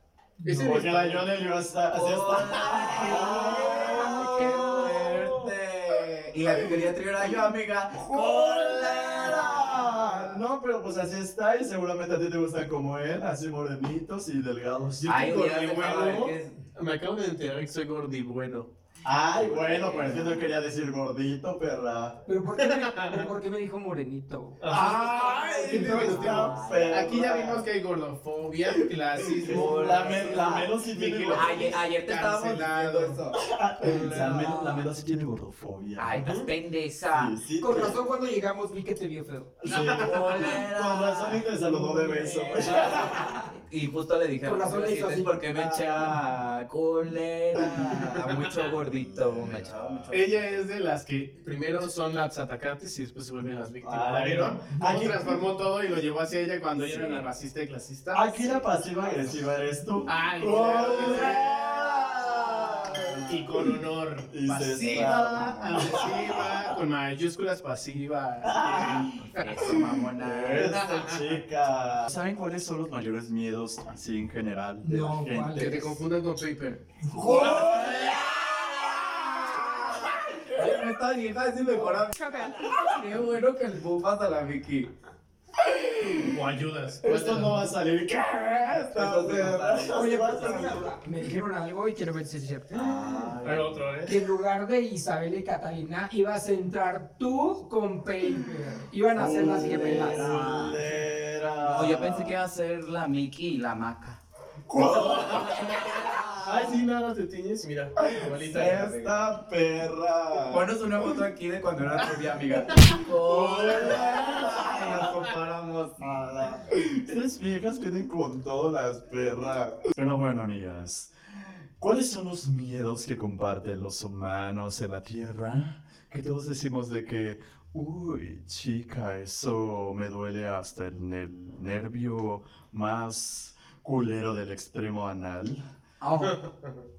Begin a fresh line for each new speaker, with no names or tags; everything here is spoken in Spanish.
Ese
Porque
es-
la Yone yo hasta, así
¡Ay, Oh, ¡Qué fuerte! Y la que quería trigar era yo, amiga.
¡Colera! No, pero pues así está y seguramente a ti te gustan como él, así morenitos y delgados.
Yo
Ay,
tengo
Dios,
mi
déjame ver
huevo.
qué es.
Me acabo de enterar que soy gordi bueno.
Ay, bueno, pues yo no quería decir gordito, perra.
¿Pero por qué me, pero por qué me dijo morenito?
Ay,
Ay, no, perra.
Aquí ya vimos que hay gordofobia, clasismo,
La, me- la menos sí tiene
Miguel-
gordofobia.
Ayer, ayer te estábamos
Cancelado.
diciendo eso.
La menos, la menos sí tiene gordofobia.
Ay, estás pendeza.
Sí, sí,
Con
te-
razón cuando llegamos vi que te vio feo.
Sí. Con razón y te saludó de beso.
Y justo le Ah. dije,
Con razón le hizo
¿por
así.
porque me echa colera? A mucho gordito, me echaba mucho.
Ella es de las que primero son las atacantes y después se vuelven las víctimas.
Ah, la
¿Vieron?
vieron.
Cómo
Aquí-
transformó todo y lo llevó hacia ella cuando ella
Sí.
era la racista y clasista.
Aquí la pasiva agresiva eres tú.
Ay, claro que sí.
¡Hola!
Y con honor.
Y se
pasiva,
está-
agresiva, con mayúsculas pasiva.
Eso, mamona.
Esta chica. ¿Saben cuáles son los mayores miedos así en general de
No,
la
¿cuál?
Que
gente?
te confundan con Paper.
Esta vieja es inmejorable. Qué bueno que el bufas a la Vicky.
O ayudas.
Esto no va a salir. ¿Qué? Esta perra.
Oye, me dijeron algo y quiero ver si es cierto.
Pero otro, ¿eh?
Que en lugar de Isabel y Catalina ibas a entrar tú con Paper. Iban a ser las gemelas.
Culera.
No, yo pensé que iba a ser la Mickey y la Maca.
Ay, sí, nada, te tiñes, mira. Igualita.
Esta perra.
Ponos una foto aquí de cuando era rubia, amiga.
Hola. Nos comparamos nada. Estas viejas vienen con todas las perras. Pero bueno, amigas. ¿Cuáles son los miedos que comparten los humanos en la Tierra? Que todos decimos de que, uy, chica, eso me duele hasta en el nervio más culero del extremo anal.
Oh,